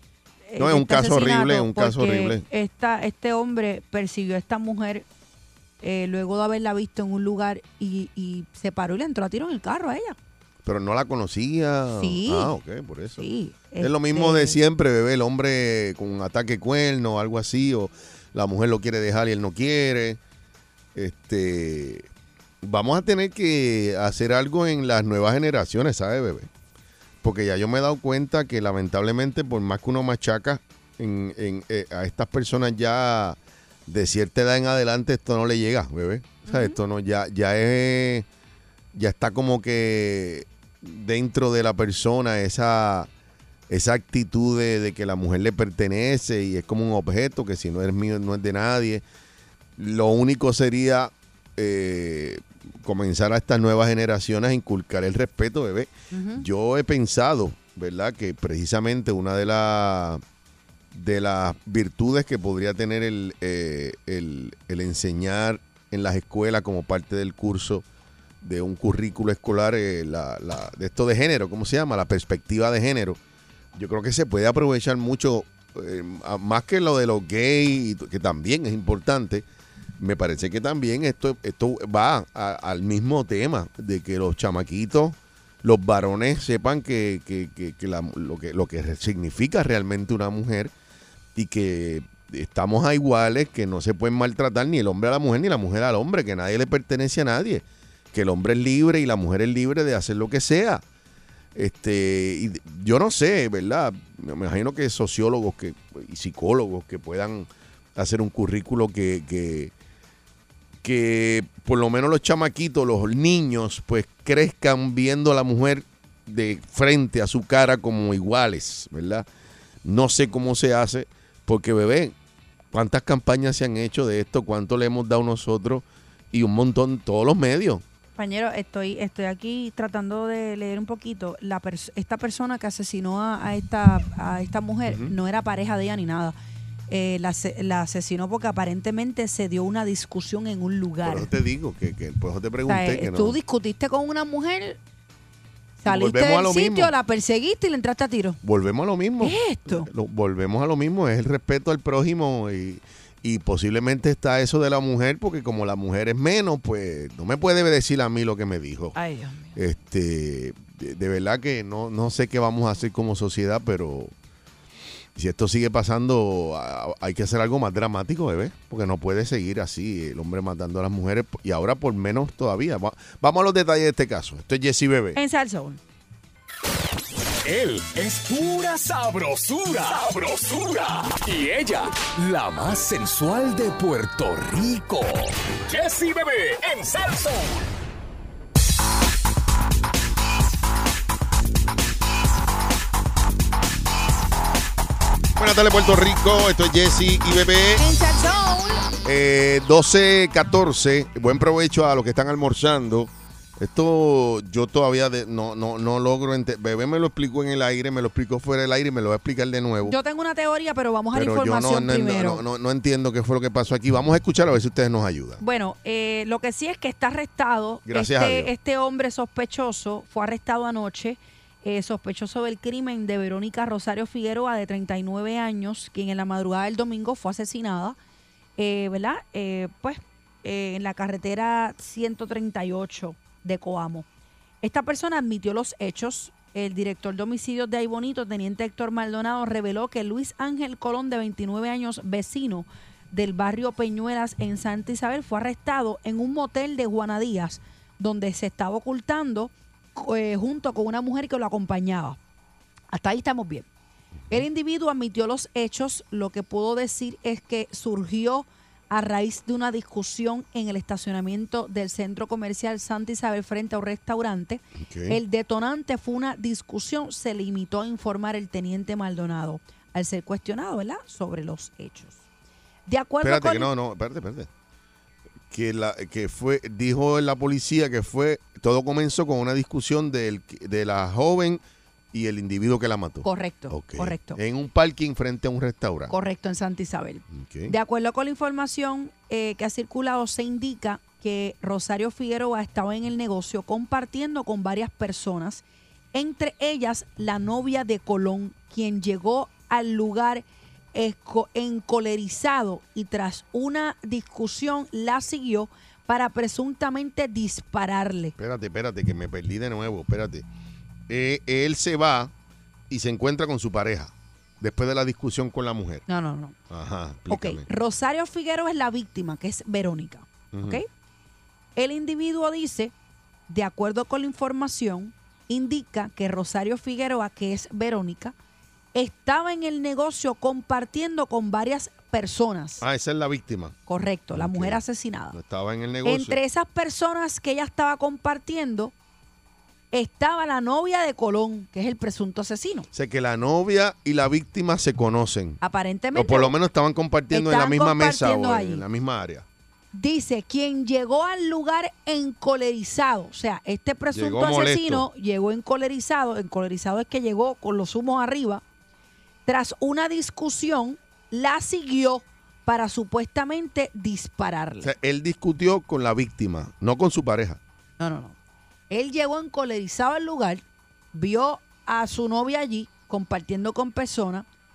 No, eh, es un este caso horrible, asesinato, es un caso porque horrible. Esta, este hombre persiguió a esta mujer eh, luego de haberla visto en un lugar y, y se paró y le entró a tiro en el carro a ella. Pero no la conocía. Sí. Ah, ok, por eso. Sí, Es lo mismo de siempre, bebé, el hombre con un ataque cuerno o algo así, o la mujer lo quiere dejar y él no quiere. Este, vamos a tener que hacer algo en las nuevas generaciones, ¿sabes, bebé? Porque ya yo me he dado cuenta que lamentablemente, por más que uno machaca en- en, eh, a estas personas ya de cierta edad en adelante, esto no le llega, bebé. O sea, esto no, ya, ya es ya está como que dentro de la persona esa, esa actitud de, de que la mujer le pertenece y es como un objeto que si no es mío no es de nadie. Lo único sería eh, comenzar a estas nuevas generaciones a inculcar el respeto, bebé. Yo he pensado, ¿verdad? Que precisamente una de las de las virtudes que podría tener el, eh, el- el enseñar en las escuelas como parte del curso de un currículo escolar, eh, la- la- de esto de género, ¿cómo se llama? La perspectiva de género. Yo creo que se puede aprovechar mucho, eh, a- más que lo de los gays, y t- que también es importante, me parece que también esto, esto va a- al mismo tema de que los chamaquitos, los varones sepan que, que- que- que la- lo, que, lo que significa realmente una mujer y que estamos a iguales, que no se pueden maltratar ni el hombre a la mujer ni la mujer al hombre, que nadie le pertenece a nadie, que el hombre es libre y la mujer es libre de hacer lo que sea. Este, y d- yo no sé, ¿verdad? Me me imagino que sociólogos que, y psicólogos que puedan hacer un currículo que, que, que por lo menos los chamaquitos, los niños, pues crezcan viendo a la mujer de frente a su cara como iguales, ¿verdad? No sé cómo se hace, porque bebé, cuántas campañas se han hecho de esto, cuánto le hemos dado nosotros y un montón, todos los medios. Compañero, estoy, estoy aquí tratando de leer un poquito. La pers- esta persona que asesinó a, a esta, a esta mujer Ujú. no era pareja de ella ni nada. Eh, la, ase- la asesinó porque aparentemente se dio una discusión en un lugar. Por eso te digo, que, que por eso te O sea, pregunté eh, que no. tú discutiste con una mujer, saliste Volvemos a del lo sitio, mismo. la perseguiste y le entraste a tiro. Volvemos a lo mismo. ¿Qué es esto? Lo- volvemos a lo mismo, es el respeto al prójimo y, y posiblemente está eso de la mujer, porque como la mujer es menos, pues no me puede decir a mí lo que me dijo. Ay, Dios mío. Este, de, de verdad que no, no sé qué vamos a hacer como sociedad, pero si esto sigue pasando, a- hay que hacer algo más dramático, bebé, porque no puede seguir así, el hombre matando a las mujeres, y ahora por menos todavía. Va- vamos a los detalles de este caso. Esto es Jesse Bebé. En Salsoul. Él es pura sabrosura. Sabrosura. Y ella, la más sensual de Puerto Rico. Jessy Bebé en Salso. Buenas tardes, Puerto Rico. Esto es Jesse y Bebé. En Salsoul. Eh, 12, 14. Buen provecho a los que están almorzando. Esto yo todavía de- no, no, no logro entender. Bebé me lo explicó en el aire, me lo explicó fuera del aire y me lo va a explicar de nuevo. Yo tengo una teoría, pero vamos a la Pero yo no, información no- primero. no- no- no entiendo qué fue lo que pasó aquí. Vamos a escuchar a ver si ustedes nos ayudan. Bueno, eh, lo que sí es que está arrestado. Gracias a este, Dios. este hombre sospechoso fue arrestado anoche eh, sospechoso del crimen de Verónica Rosario Figueroa, de 39 años, quien en la madrugada del domingo fue asesinada, eh, ¿verdad? Eh, pues eh, en la carretera 138 de Coamo. Esta persona admitió los hechos. El director de homicidios de Aibonito, teniente Héctor Maldonado, reveló que Luis Ángel Colón, de 29 años, vecino del barrio Peñuelas en Santa Isabel, fue arrestado en un motel de Juanadías, donde se estaba ocultando eh, junto con una mujer que lo acompañaba. Hasta ahí estamos bien. El individuo admitió los hechos, lo que puedo decir es que surgió a raíz de una discusión en el estacionamiento del centro comercial Santa Isabel frente a un restaurante. Ok. El detonante fue una discusión, se limitó a informar el teniente Maldonado al ser cuestionado, ¿verdad?, sobre los hechos. De acuerdo Espérate, con... que no, no, espérate, espérate. Que, la, que fue, dijo la policía que fue, todo comenzó con una discusión del, de la joven y el individuo que la mató. Correcto, Ok. correcto. En un parking frente a un restaurante. Correcto, en Santa Isabel. Ok. De acuerdo con la información eh, que ha circulado, se indica que Rosario Figueroa estaba en el negocio compartiendo con varias personas, entre ellas la novia de Colón, quien llegó al lugar esco- encolerizado y tras una discusión la siguió para presuntamente dispararle. Espérate, espérate, que me perdí de nuevo, espérate. Eh, él se va y se encuentra con su pareja después de la discusión con la mujer. No, no, no. Ajá, Ok, explícame. Rosario Figueroa es la víctima, que es Verónica. Ujú. ¿ok? El individuo dice, de acuerdo con la información, indica que Rosario Figueroa, que es Verónica, estaba en el negocio compartiendo con varias personas. Ah, esa es la víctima. Correcto, la Ok. mujer asesinada. No estaba en el negocio. Entre esas personas que ella estaba compartiendo estaba la novia de Colón, que es el presunto asesino. O sea, que la novia y la víctima se conocen. Aparentemente. O por lo menos estaban compartiendo Estaban en la misma mesa compartiendo o allí. en la misma área. Dice, quien llegó al lugar encolerizado, o sea, este presunto Llegó molesto. asesino llegó encolerizado, encolerizado es que llegó con los humos arriba, tras una discusión, la siguió para supuestamente dispararle. O sea, él discutió con la víctima, no con su pareja. No, no, no. Él llegó encolerizado al lugar, vio a su novia allí compartiendo con personas.